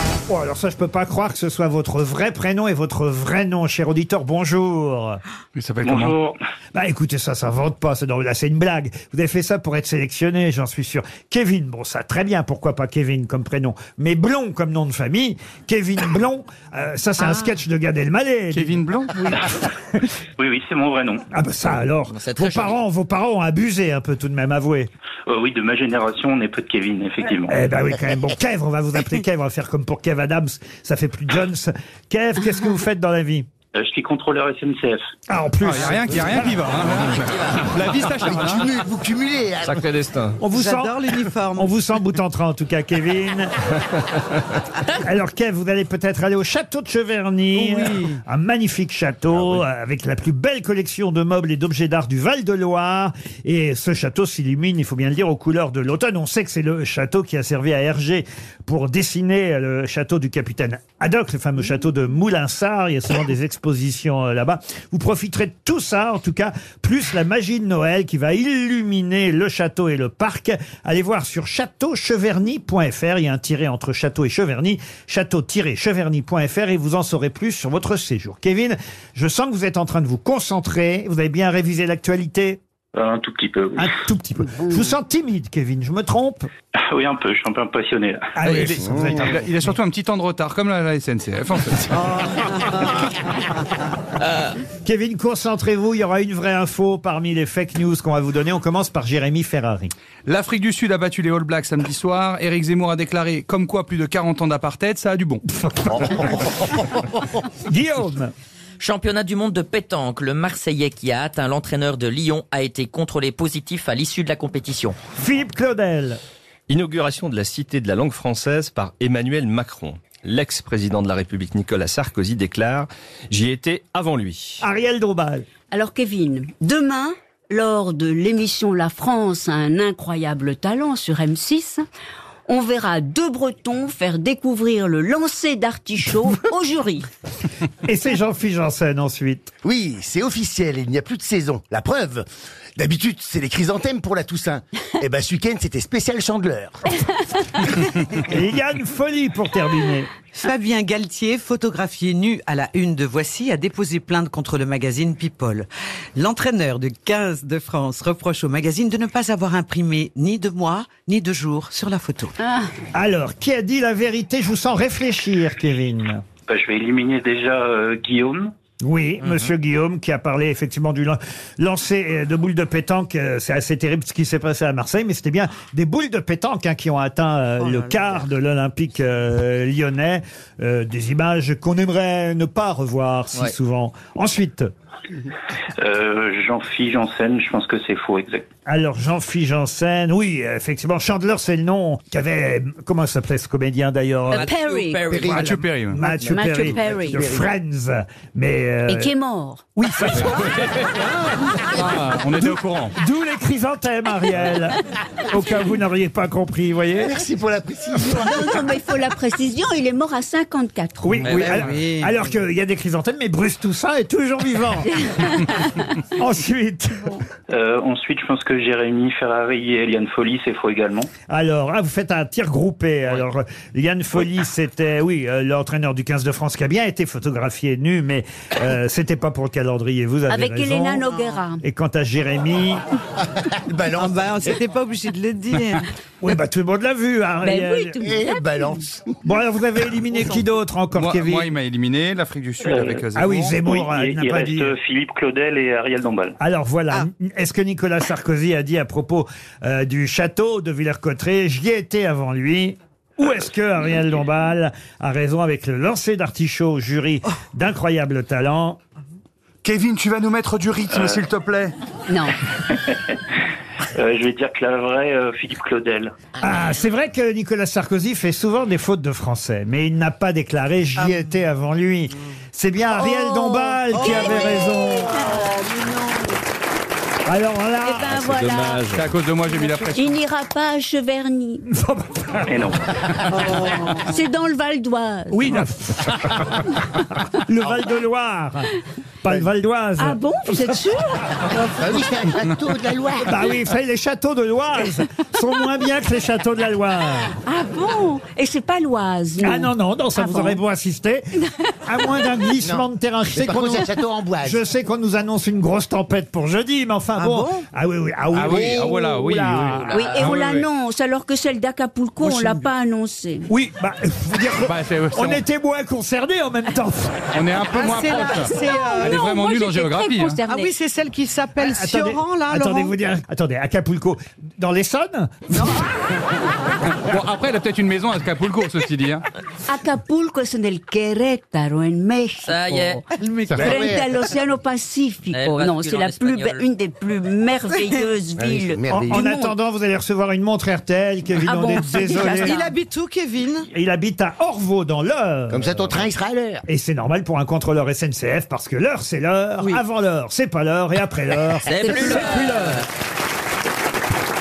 Oh, alors ça, je peux pas croire que ce soit votre vrai prénom et votre vrai nom, cher auditeur. Bonjour. Il s'appelle comment Bonjour. Bah écoutez, ça, ça vante pas. C'est drôle, là, c'est une blague. Vous avez fait ça pour être sélectionné, j'en suis sûr. Kevin, bon, ça très bien. Pourquoi pas Kevin comme prénom, mais Blond comme nom de famille. Kevin Blond, euh, ça, Ah. c'est un sketch de Gad Elmaleh. Kevin Blanc Oui, oui, c'est mon vrai nom. Ah bah ça alors. c'est Vos très joli. parents, vos parents ont abusé un peu tout de même, avouez. Euh, oui, de ma génération, on est peu de Kevin, effectivement. Eh ben oui, quand même. Bon, Kev, on va vous appeler Kev. On va faire comme pour Kev Adams. Ça fait plus Jones. Kev, qu'est-ce que vous faites dans la vie Euh, je suis contrôleur SNCF. Ah, en plus. Il n'y a rien qui, y a rien qui va. hein. La vie s'achève. hein. Vous cumulez. là. Sacré destin. On vous sent. J'adore l'uniforme. On vous sent bout en train, en tout cas, Kevin. Alors, Kev, vous allez peut-être aller au château de Cheverny. Un magnifique Ah château euh, avec la plus belle collection de meubles et d'objets d'art du Val-de-Loire. Et ce château s'illumine, il faut bien le dire, aux couleurs de l'automne. On sait que c'est le château qui a servi à Hergé pour dessiner le château du capitaine Haddock, le fameux château de Moulinsart. Il y a souvent des expositions euh, là-bas. Vous profiterez de tout ça, en tout cas, plus la magie de Noël qui va illuminer le château et le parc. Allez voir sur châteaucheverny.fr. Il y a un tiret entre château et cheverny. Château-cheverny.fr et vous en saurez plus sur votre séjour. Kevin, je sens que vous êtes en train de vous concentrer. Vous avez bien révisé l'actualité. Euh, un tout petit peu. oui. Un tout petit peu. Je vous sens timide, Kevin. Je me trompe. Oui, un peu, je suis un peu impressionné. Là. Ah oui, Il est- vous êtes un- il a- il a surtout un petit temps de retard, comme la, la SNCF en fait. Kevin, concentrez-vous. Il y aura une vraie info parmi les fake news qu'on va vous donner. On commence par Jérémy Ferrari. L'Afrique du Sud a battu les All Blacks samedi soir. Eric Zemmour a déclaré comme quoi plus de 40 ans d'apartheid, ça a du bon. Guillaume. Championnat du monde de pétanque, le Marseillais qui a atteint l'entraîneur de Lyon a été contrôlé positif à l'issue de la compétition. Philippe Claudel. Inauguration de la Cité de la langue française par Emmanuel Macron. L'ex-président de la République Nicolas Sarkozy déclare « J'y étais avant lui Ariel Dombal. Alors Kevin, demain, lors de l'émission La France a un incroyable talent sur M6, on verra deux Bretons faire découvrir le lancer d'artichaut au jury. Et c'est Jean-Philippe Janssen ensuite. Oui, c'est officiel, il n'y a plus de saison. La preuve D'habitude, c'est les chrysanthèmes pour la Toussaint. Eh ben, ce week-end, c'était spécial chandeleur. Et il y a une folie pour terminer. Fabien Galtier, photographié nu à la une de Voici, a déposé plainte contre le magazine People. L'entraîneur de 15 de France reproche au magazine de ne pas avoir imprimé ni de mois ni de jour sur la photo. Ah, Alors, qui a dit la vérité Je vous sens réfléchir, Kevin. Bah, je vais éliminer déjà euh, Guillaume. Mhm. Oui, monsieur Guillaume, qui a parlé effectivement du lan- lancer euh, de boules de pétanque. euh, C'est assez terrible ce qui s'est passé à Marseille, mais c'était bien des boules de pétanque hein, qui ont atteint euh, Oh là le là. quart de l'Olympique euh, lyonnais. Euh, des images qu'on aimerait ne pas revoir si Ouais. souvent. Ensuite, Euh, Jean-Philippe Janssen, je pense que c'est faux, exact. Alors, Jean-Philippe Janssen, oui, euh, effectivement, Chandler, c'est le nom qu'avait, comment s'appelait ce comédien d'ailleurs Euh, Perry. Mathieu Perry. ouais. Matthew, Matthew Perry, Perry. de Friends. Mais, euh, Et qui est mort. oui, ça, c'est- Ah, on était au courant. d'où les chrysanthèmes, Ariel. Au cas où vous n'auriez pas compris, vous voyez Merci pour la précision. Non, mais il faut la précision, il est mort à 54 oui, Mais oui, oui. alors, alors qu'il y a des chrysanthèmes, mais Bruce Toussaint est toujours vivant. Ensuite, Euh, ensuite, je pense que Jérémy Ferrari et Eliane Folly, c'est faux également. alors, ah, vous faites un tir groupé. Alors, euh, Yann Folly, c'était, oui, euh, l'entraîneur du 15 de France qui a bien été photographié nu, mais euh, c'était pas pour le calendrier, vous avez Avec raison. Elena Noguera. Et quant à Jérémy, Ah Balance. bah, on s'était pas obligé de le dire. oui, bah, tout le monde l'a vu. hein, Ben Ariel. oui, tout Et balance. Bon, alors vous avez éliminé qui d'autre encore, Moi, Kevin moi, il m'a éliminé. L'Afrique du Sud avec euh, Ah oui, Zemmour. Zemmour, Oui, hein, il il, n'a il pas reste dit. euh, Philippe Claudel et Ariel Dombal. Alors voilà, Ah. est-ce que Nicolas Sarkozy a dit à propos euh, du château de Villers-Cotterêts, j'y étais avant lui ou est-ce que Ariel Dombal a raison avec le lancer d'artichaut au jury Oh. d'incroyable talent Kevin, tu vas nous mettre du Euh. rythme, s'il te plaît. Ben Non. Ah, Euh, je vais dire que la vraie, euh, Philippe Claudel. Ah, c'est vrai que Nicolas Sarkozy fait souvent des fautes de français, mais il n'a pas déclaré j'y Ah. étais avant lui. Oh. C'est bien Ariel Dombal qui avait raison. Alors Ah, Eh là, ben voilà. C'est à cause de moi, j'ai mis la pression. Il n'ira pas à Cheverny. Ah. Et non. C'est dans le Val d'Oise. oui, non. le Val de Loire, pas le Val d'Oise. Ah bon, vous êtes sûr Bah oui, ça, les châteaux de l'Oise sont moins bien que les châteaux de la Loire. Ah bon Et c'est pas l'Oise. Ah non, non, non, ça Ah vous bon aurait beau assister. À moins d'un Non. glissement de terrain. Je sais qu'on nous, château en bois. je sais qu'on nous annonce une grosse tempête pour jeudi, mais enfin bon. bon ah oui, oui, ah oui. Ah oui, ah voilà, oui, oula. oui, oula. Oui, Ah et on oui, oui. l'annonce, alors que celle d'Acapulco, on l'a pas annoncée. Oui, bah, faut dire que Bah, c'est- c'est- on était moins concernés en même temps. On est un peu moins c'est la- proche. c'est, euh, Elle est Non, vraiment moi, nulle en j'étais géographie. très hein. concernée. Ah oui, c'est celle qui s'appelle Sioran, là, Ah, attendez, Laurent vous dire, attendez, Acapulco, dans l'Essonne Bon, après, elle a peut-être une maison à Acapulco, ceci dit. hein. Acapulco es en el Querétaro, en México. Ça y est. Ben Frente al Océano Pacifico. Eh, Elle bascule non, c'est en la plus, espagnol. be- une des plus merveilleuses villes. En, en Du monde. attendant, vous allez recevoir une montre RTL, Kevin, Ah on bon, est ça, désolé. déjà, Il habite où, Kevin Il habite à Orvaux, dans l'Eure. ça, ton train, il sera à l'heure. Et c'est normal pour un contrôleur SNCF parce que l'heure c'est l'heure, avant l'heure c'est pas l'heure et après l'heure Eh, C'est plus l'heure.